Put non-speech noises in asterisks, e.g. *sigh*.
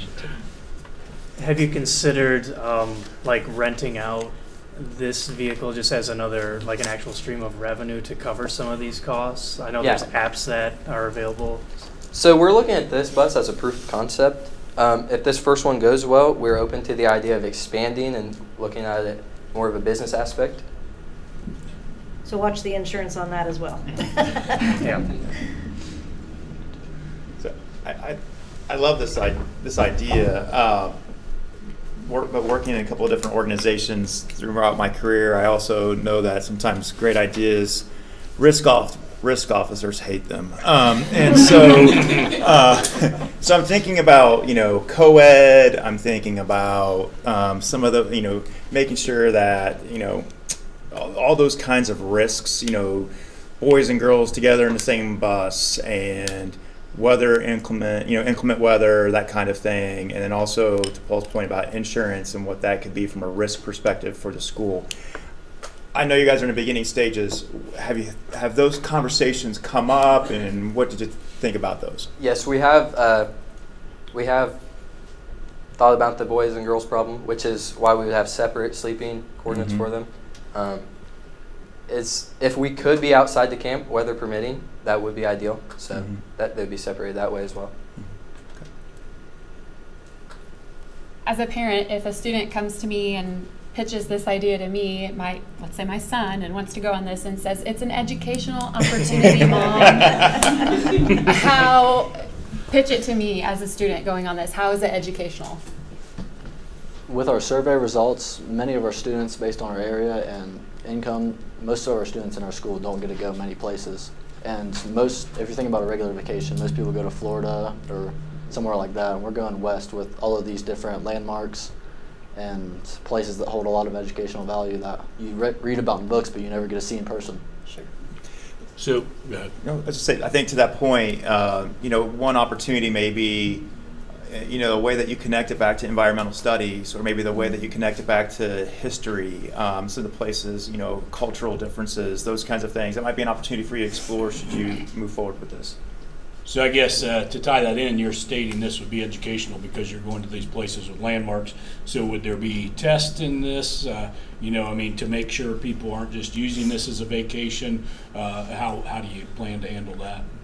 Have you considered um, like renting out this vehicle just as another, like an actual stream of revenue to cover some of these costs? I know Yeah. there's apps that are available. So we're looking at this bus as a proof of concept. Um, if this first one goes well, we're open to the idea of expanding and looking at it more of a business aspect. So watch the insurance on that as well. *laughs* Yeah. So I, I, I love this, I, this idea. Uh, work, but working in a couple of different organizations throughout my career, I also know that sometimes great ideas, risk off, risk officers hate them. Um, and so, uh, so I'm thinking about you know co-ed. I'm thinking about um, some of the you know making sure that you know all, all those kinds of risks. You know, boys and girls together in the same bus and weather inclement, you know, inclement weather, that kind of thing, and then also to Paul's point about insurance and what that could be from a risk perspective for the school. I know you guys are in the beginning stages. Have you have those conversations come up, and what did you think about those? Yes, we have. Uh, we have thought about the boys and girls problem, which is why we would have separate sleeping coordinates Mhm. for them. Um, it's if we could be outside the camp, weather permitting, that would be ideal. So Mhm. that they'd be separated that way as well. As a parent, if a student comes to me and pitches this idea to me, my let's say my son, and wants to go on this and says it's an educational opportunity, *laughs* mom. *laughs* how pitch it to me as a student going on this? How is it educational? With our survey results, many of our students, based on our area and income, most of our students in our school don't get to go many places. And most, if you think about a regular vacation, most people go to Florida or somewhere like that. And we're going west with all of these different landmarks and places that hold a lot of educational value that you re- read about in books, but you never get to see in person. Sure. So, uh, You know, as I say, I think to that point, uh, you know, one opportunity may be, uh, you know, the way that you connect it back to environmental studies, or maybe the way that you connect it back to history, um, some of the places, you know, cultural differences, those kinds of things. That might be an opportunity for you to explore should you move forward with this. So I guess uh, to tie that in, you're stating this would be educational because you're going to these places with landmarks. So would there be tests in this? Uh, you know, I mean, to make sure people aren't just using this as a vacation. Uh, how how do you plan to handle that?